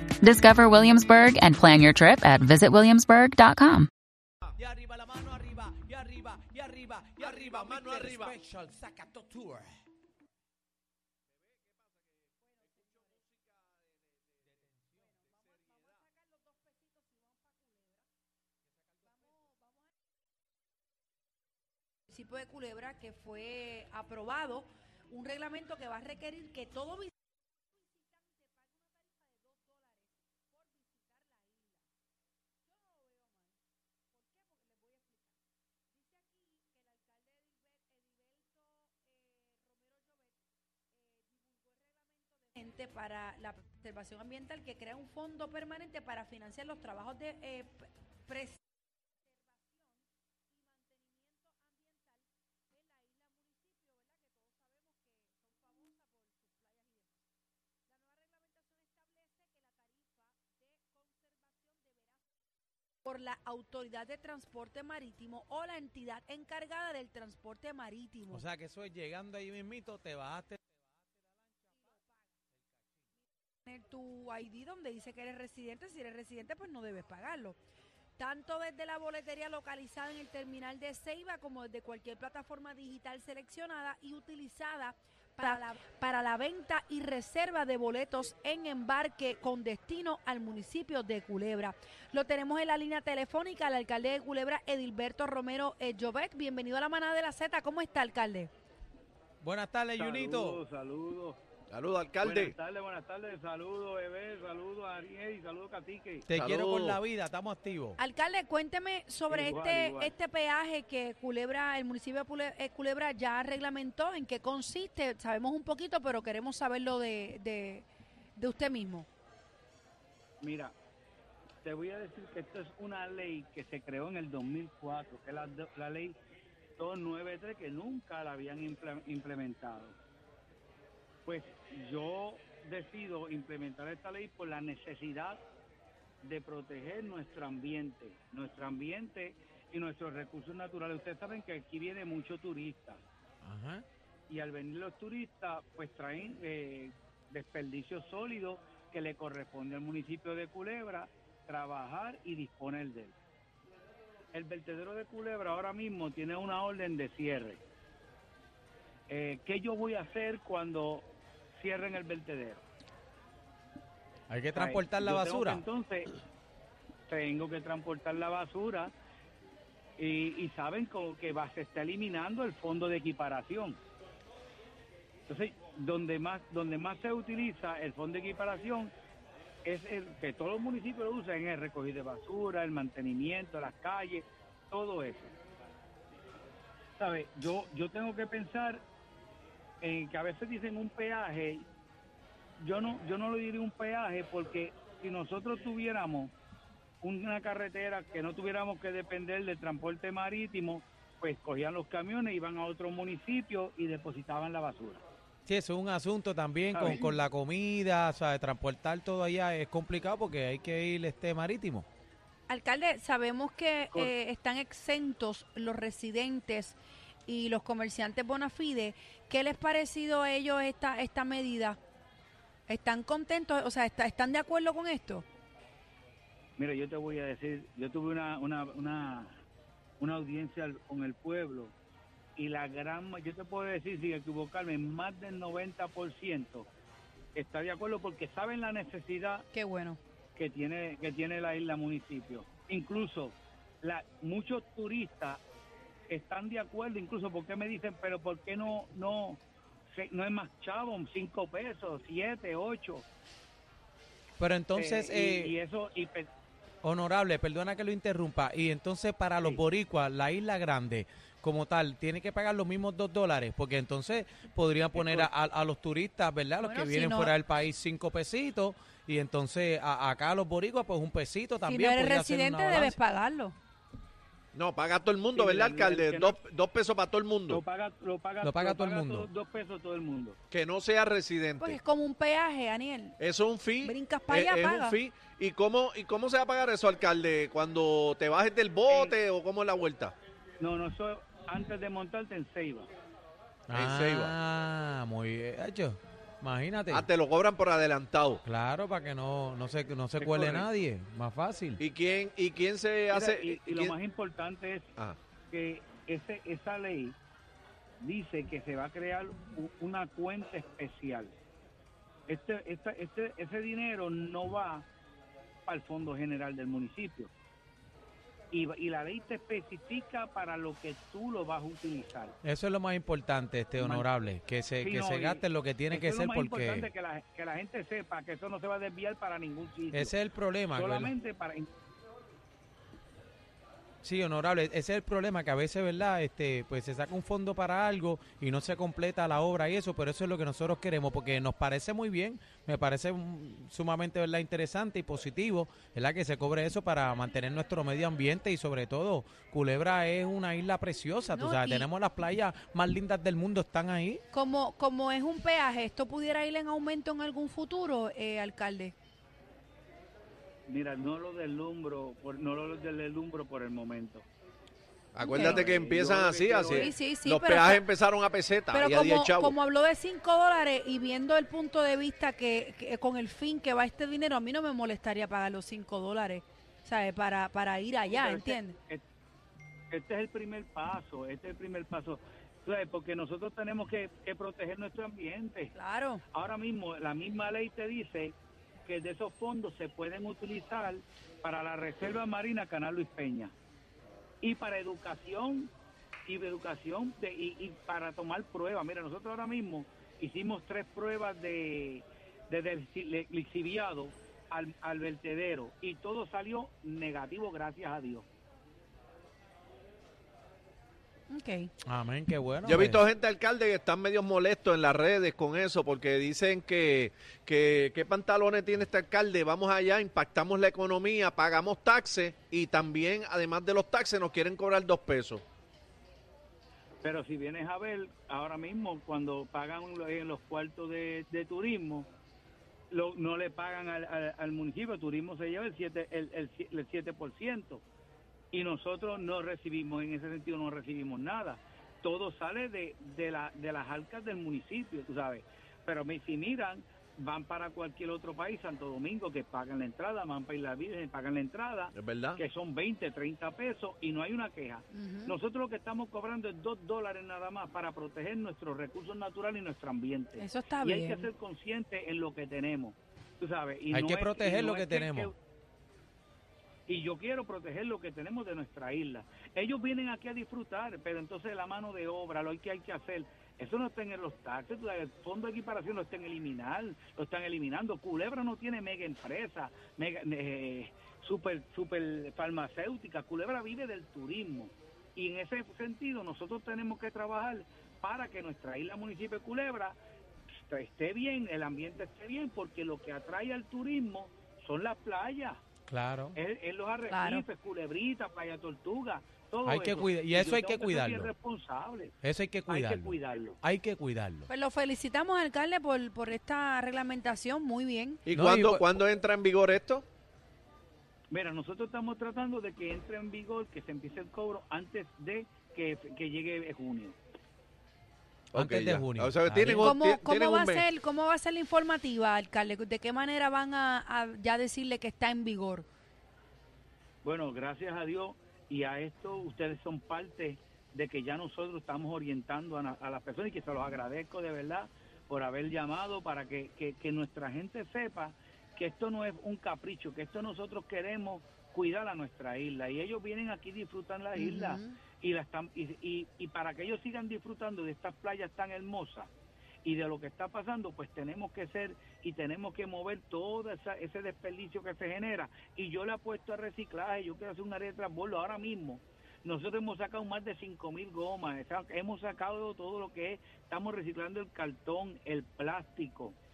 Discover Williamsburg and plan your trip at visitwilliamsburg.com. Y arriba, y arriba, y arriba, arriba, mano arriba. Special Zacato Tour. municipio de Culebra que fue aprobado un reglamento que va a requerir que todo visitante pague una tarifa de dos dólares por visitar la isla. Yo no lo veo mal. ¿Por qué? Porque les voy a explicar. Dice aquí que el alcalde de Edilberto, para la preservación ambiental que crea un fondo permanente para financiar los trabajos de eh, por la Autoridad de Transporte Marítimo o la entidad encargada del transporte marítimo. O sea que eso es llegando ahí mismito, te bajaste. Tener tu ID donde dice que eres residente. Si eres residente, pues no debes pagarlo. Tanto desde la boletería localizada en el terminal de Ceiba como desde cualquier plataforma digital seleccionada y utilizada para la, para la venta y reserva de boletos en embarque con destino al municipio de Culebra. Lo tenemos en la línea telefónica al alcalde de Culebra, Edilberto Romero eh, Jovet. Bienvenido a la manada de la Z. ¿Cómo está, alcalde? Buenas tardes, Junito. Saludos, saludos. Saludos, alcalde. Buenas tardes, buenas tardes. Saludos, Bebé. Saludos, Ariel. Saludos, Catique. Te quiero con la vida, estamos activos. Alcalde, cuénteme sobre Igual, este igual. este peaje que Culebra, el municipio de eh, Culebra ya reglamentó, en qué consiste. Sabemos un poquito, pero queremos saberlo de, de, de usted mismo. Mira, te voy a decir que esto es una ley que se creó en el 2004, que es la, la ley 293, que nunca la habían imple- implementado. Pues yo decido implementar esta ley por la necesidad de proteger nuestro ambiente, nuestro ambiente y nuestros recursos naturales. Ustedes saben que aquí viene mucho turista. Ajá. y al venir los turistas pues traen eh, desperdicios sólidos que le corresponde al municipio de Culebra trabajar y disponer de él. El vertedero de Culebra ahora mismo tiene una orden de cierre. Eh, ¿Qué yo voy a hacer cuando cierren el vertedero? Hay que transportar la tengo basura. que entonces, tengo que transportar la basura y, y saben como que va, se está eliminando el fondo de equiparación. Entonces, donde más, donde más se utiliza el fondo de equiparación es el que todos los municipios lo usan el recogido de basura, el mantenimiento, las calles, todo eso. ¿Sabe? Yo, yo tengo que pensar en que a veces dicen un peaje yo no yo no lo diría un peaje porque si nosotros tuviéramos una carretera que no tuviéramos que depender del transporte marítimo, pues cogían los camiones, iban a otro municipio y depositaban la basura. Sí, eso es un asunto también con, con la comida, o sea, transportar todo allá es complicado porque hay que ir este marítimo. Alcalde, sabemos que eh, están exentos los residentes y los comerciantes bona fide. ¿Qué les parecido a ellos esta, esta medida? ¿Están contentos? O sea, ¿está- ¿están de acuerdo con esto? Mira, yo te voy a decir, yo tuve una, una, una, una audiencia con el pueblo y la gran, yo te puedo decir, sin equivocarme, más del 90% está de acuerdo porque saben la necesidad Qué bueno. que tiene que tiene la isla municipio. Incluso la, muchos turistas están de acuerdo, incluso porque me dicen, pero ¿por qué no no se- no es más chavo, cinco pesos, siete, ocho? Pero entonces, Eh, y, eh, y eso y honorable, perdona que lo interrumpa, y entonces para los Sí. boricuas, la isla grande como tal, tiene que pagar los mismos dos dólares, porque entonces podrían poner a, a- a los turistas, ¿verdad? Los Bueno, que si vienen no- fuera del país cinco pesitos, y entonces a- acá los boricuas pues un pesito Si también. no eres residente, una debes pagarlo. No, paga todo el mundo, Sí, ¿verdad, el- alcalde? dos, no- dos pesos para todo el mundo. Lo paga, lo paga, Lo paga todo el mundo. Dos, dos pesos todo el mundo. Que no sea residente. Pues es como un peaje, Daniel. Eso es un fee. Brincas pa' es- allá, es paga. un fee. ¿Y cómo, ¿Y cómo se va a pagar eso, alcalde? ¿Cuando te bajes del bote o cómo es la vuelta? No, no, eso antes de montarte en Ceiba. En Ceiba. Ah, muy bien. Hecho, imagínate. Ah, te lo cobran por adelantado. Claro, para que no, no se, no se Es cuele correcto. nadie. Más fácil. ¿Y quién, y quién se Mira, hace? y, y lo quién- más importante es Ah, que ese, esa ley dice que se va a crear una cuenta especial. Este, esta- este, ese dinero no va al Fondo General del municipio. Y, la ley te especifica para lo que tú lo vas a utilizar. Eso es lo más importante, este honorable. Que se, Sí, que no, se gaste lo que tiene que es ser lo más importante porque que la, que la gente sepa que eso no se va a desviar para ningún sitio. ese es el problema. solamente para Sí, honorable, ese es el problema que a veces, ¿verdad? Este, pues se saca un fondo para algo y no se completa la obra y eso, pero eso es lo que nosotros queremos porque nos parece muy bien, me parece sumamente, ¿verdad? Interesante y positivo, ¿verdad? Que se cobre eso para mantener nuestro medio ambiente y sobre todo, Culebra es una isla preciosa, tú No, sabes, tenemos las playas más lindas del mundo, están ahí. Como, como es un peaje, ¿esto pudiera ir en aumento en algún futuro, eh, alcalde? Mira, no lo deslumbro, por, no lo deslumbro por el momento. acuérdate que empiezan así, así. es- Sí, sí, sí, Los pero peajes empezaron a peseta Pero y a 10 como, chavos. como habló de 5 dólares y viendo el punto de vista que, que con el fin que va este dinero, a mí no me molestaría pagar los 5 dólares, ¿sabes? Para, para ir allá, Pero este- ¿entiendes? Este, este es el primer paso, este es el primer paso. ¿Sabes? Porque nosotros tenemos que, que proteger nuestro ambiente. Claro. Ahora mismo la misma ley te dice que de esos fondos se pueden utilizar para la Reserva Marina Canal Luis Peña y para educación y educación de, y, y para tomar pruebas. Mira, nosotros ahora mismo hicimos tres pruebas de, de, de lixiviado al, al vertedero y todo salió negativo, gracias a Dios. Ok. Amén, qué bueno. Yo he pues. visto gente, alcalde, que están medio molestos en las redes con eso porque dicen que, que qué pantalones tiene este alcalde, vamos allá, impactamos la economía, pagamos taxes y también, además de los taxes, nos quieren cobrar dos pesos. Pero si vienes a ver, ahora mismo cuando pagan en los cuartos de, de turismo, lo- no le pagan al, al- al municipio, el turismo se lleva el 7%, el, el, el 7% y nosotros no recibimos, en ese sentido no recibimos nada. Todo sale de, de, la, de las arcas del municipio, tú sabes. Pero si miran, van para cualquier otro país, Santo Domingo, que pagan la entrada, van para Isla Virgen, pagan la entrada, ¿Es verdad? que son 20, 30 pesos y no hay una queja. Nosotros lo que estamos cobrando es dos dólares nada más para proteger nuestros recursos naturales y nuestro ambiente. Eso está y hay que bien. ser consciente en lo que tenemos, tú sabes. Y Hay no que es- proteger y no lo que es tenemos. Y yo quiero proteger lo que tenemos de nuestra isla. Ellos vienen aquí a disfrutar, pero entonces la mano de obra, lo que hay que hacer, eso no está en los taxes, el fondo de equiparación lo están eliminar, lo están eliminando. Culebra no tiene mega empresa, mega, eh, super, super farmacéutica. Culebra vive del turismo. Y en ese sentido nosotros tenemos que trabajar para que nuestra isla municipio de Culebra esté bien, el ambiente esté bien, porque lo que atrae al turismo son las playas. Claro. Es, es los arrecifes, Claro. culebrita, playa tortuga, todo Hay que eso. cuida- y eso hay que cuidarlo. responsable. Eso hay que Hay que cuidarlo. cuidarlo. Hay que cuidarlo. Pues lo felicitamos, alcalde, por, por esta reglamentación. Muy bien. ¿Y No, cuándo, y- cuándo entra en vigor esto? Mira, nosotros estamos tratando de que entre en vigor, que se empiece el cobro antes de que, que llegue junio. Antes de ya. junio. O sea, tienen ¿Cómo, tienen va a ser, ¿Cómo va a ser la informativa, alcalde? ¿De qué manera van a, a ya decirle que está en vigor? Bueno, gracias a Dios y a esto ustedes son parte de que ya nosotros estamos orientando a, las personas y que se los agradezco de verdad por haber llamado para que, que, que nuestra gente sepa que esto no es un capricho, que esto nosotros queremos cuidar a nuestra isla y ellos vienen aquí disfrutan la isla Ujú. Y la están y, y, y para que ellos sigan disfrutando de estas playas tan hermosas y de lo que está pasando, pues tenemos que ser y tenemos que mover todo esa- ese desperdicio que se genera. Y yo le apuesto a reciclaje, yo quiero hacer una área de transbordo ahora mismo. Nosotros hemos sacado más de 5 mil gomas, o sea, hemos sacado todo lo que es, estamos reciclando el cartón, el plástico,